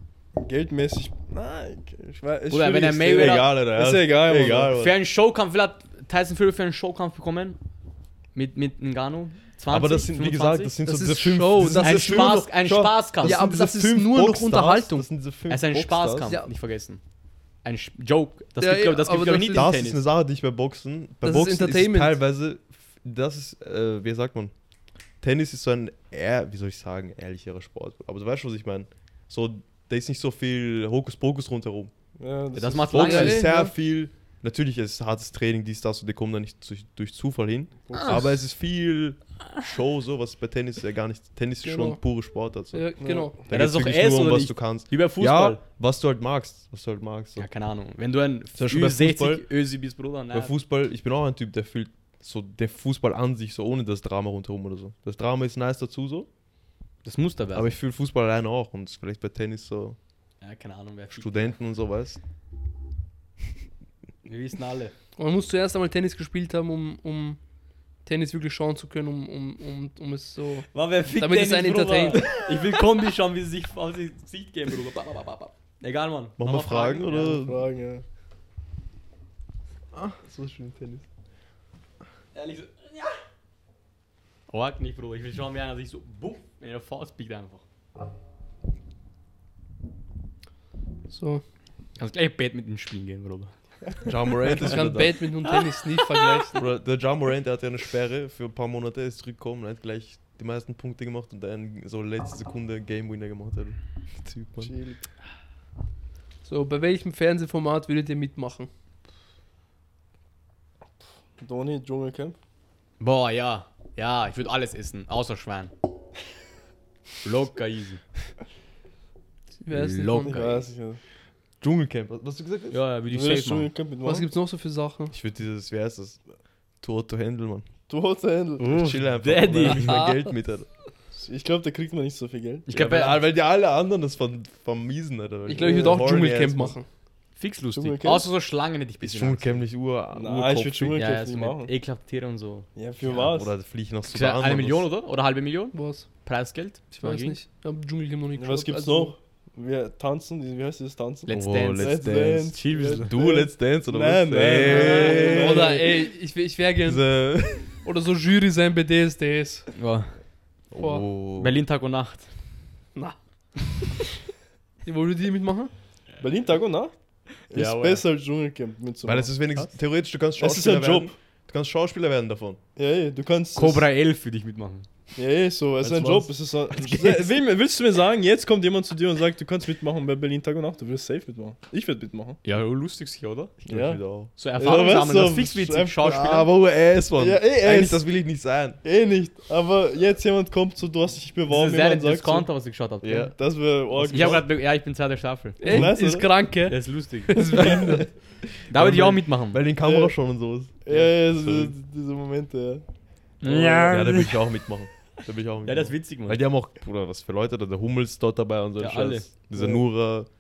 geldmäßig. Nein, ich weiß. ist Bruder, wenn der schwieriges Mayweather- Thema. Egal, Alter. Ist ja egal, Mann. egal Mann. Für einen Showkampf, will hat Tyson Fury für einen Showkampf bekommen? Mit, mit Ngannou? 20, Aber das sind, wie gesagt, das sind Das so ist diese fünf. Show, diese- das ein ist nur Spaß, ein schau, Spaßkampf. Ja, sind aber diese das ist fünf nur noch Boxstars, Unterhaltung. Das sind diese fünf es ist ein Boxstars. Spaßkampf, Ja. nicht vergessen. ein Sch- Joke. Das Ja, gibt glaube das aber gibt, glaub ich das nicht im Das ist eine Tennis. Sache, die ich bei Boxen. Bei Das ist Boxen ist, es Entertainment. teilweise. f- Das ist, äh, wie sagt man? Tennis ist so ein eher, wie soll ich sagen, ehrlicherer Sport. Aber du weißt schon, was ich meine. So, da ist nicht so viel Hokuspokus rundherum. Ja, Das, das das ist- macht Boxen Langweilig, ist sehr ja. viel. Natürlich es ist hartes Training, dies, das und die kommen da nicht durch, durch Zufall hin. Ah. Aber es ist viel Show, so was bei Tennis ja gar nicht. Tennis ist Genau. schon pure Sportart. So. Ja, genau. Ja, Da das geht's ist doch wirklich S, nur um, oder was nicht? du kannst. Wie bei Fußball. Ja, was du halt magst. Was du halt magst. So. Ja, keine Ahnung. Wenn du ein ja schon bei Fußball. Ü60 Ösi bist, Bruder, Bei nein. Fußball, ich bin auch ein Typ, der fühlt so der Fußball an sich, so ohne das Drama rundherum oder so. Das Drama ist nice dazu so, Das muss dabei aber ich fühle Fußball alleine auch und vielleicht bei Tennis so Ja, keine Ahnung, wer fickt. Studenten und so, weißt Wir wissen alle. Man muss zuerst einmal Tennis gespielt haben, um, um Tennis wirklich schauen zu können, um, um, um, um es so. Mann, wer fickt Damit Dennis, ist ein Bruder? Entertain. Ich will Kombi schauen, wie sie sich auf sich Sicht geben, Bruder. Ba, ba, ba, ba, ba. Egal, Mann. Machen wir Fragen Ja. oder? Fragen, ja. Ah, so schön Tennis. Ehrlich so. Ja. Org nicht, Bruder. Ich will schauen, wie einer sich so. Buff, in der Faust biegt einfach. so. Kannst gleich Bett mit ihm spielen gehen, Bruder. Ja Morant Man ist wieder kann da. Badminton und Tennis nicht vergleichen. Oder der Ja Morant, der hat ja eine Sperre für ein paar Monate, ist zurückgekommen und hat gleich die meisten Punkte gemacht und dann so letzte Sekunde Game Winner gemacht hat. Typ, Mann. Chill. So, bei welchem Fernsehformat würdet ihr mitmachen? Donny, Dschungelcamp. Boah, ja. Ja, ich würde alles essen, außer Schwein. Locker easy. Wer ist denn Locker. Ich Geil. weiß nicht. Also. Dschungelcamp, was, was du gesagt hast? Ja, ja, würde ich Du willst safe machen. Dschungelcamp mitmachen? Was gibt's noch so für Sachen? Ich würde dieses, wer ist das? Tour to Handle, Mann. Du holst ein Händel. Ich chill einfach, Daddy. weil ich mein Geld mit hat. Ich glaube, da kriegt man nicht so viel Geld. Ich Ja, glaube, weil, ja, weil die alle anderen das ver vermiesen, Alter. Ich glaube, ich Oh, würde auch Dschungelcamp machen. fix lustig. Dschungelcamp? Außer so Schlangen hätte ich ein Ist bisschen. Angst. Dschungelcamp nicht ur Na, ich würde urkopfig? Ja, Dschungelcamp ja, nicht so mit machen. ekelhaft Tiere und so. Ja, für was? Oder fliege ich nach Sudan. Eine Mann, Million, das- oder? Oder halbe Million? Was? Preisgeld? Ich weiß nicht. Ich habe Dschungelcamp noch nicht Ja, was gibt's also- noch? Wir tanzen, wie heißt dieses Tanzen? Let's Oh, Dance. Let's Let's Dance. Dance. Chill, Let's wieso? Du, Let's Dance, oder Nein, was? nein, Ey. nein. Äh, Oder ey, ich, wär- ich wäre gern. Diese- Oder so Jury sein bei DSDS. Ja. Oh. Berlin Tag und Nacht. Na. Wollt ihr die mitmachen? Berlin Tag und Nacht? Ist aber- besser als Dschungelcamp mitzumachen. Weil es ist wenigstens, theoretisch, du kannst Es ist ein Schauspieler Job. werden. Du kannst Schauspieler werden davon. ja, ja, du kannst. Cobra 11 würde ich mitmachen. Es, ja, ja, so, es ist Als ein was? Job. Es ist ein, Will mir- willst du mir sagen, jetzt kommt jemand zu dir und sagt, du kannst mitmachen bei Berlin Tag und Nacht, du wirst safe mitmachen. Ich werde mitmachen. Ja, lustig sicher, oder? Ich glaub, Ja. ich wieder auch. So Erfahrung Ja, was sammeln, das so? ist fix witzig. Ja, Schauspieler. Ja, aber US, Mann. Ja, ey, Eigentlich, es- das will ich nicht sein. Eh nicht, aber jetzt jemand kommt zu, du hast dich das beworben, ist sehr jemand das sagt. So, Discounter, was ich geschaut habe. Ja. das wäre org. Ich habe gerade, ja, ich bin Zeit der Staffel. Ey, Weißt du, ist ne? krank, Der gell? ist lustig. Ist behindert. Da würde ich auch mitmachen. Weil den Kamera Ja. schon und sowas. Ja, ja, so, diese Momente, ja. ja da will ich auch mitmachen. Da will ich auch mitmachen. Ja, das ist witzig, Weil Mann. die haben auch, Bruder, was für Leute da, der Hummels dort dabei und so. ein Ja, Scheiß. alle. Dieser Nura,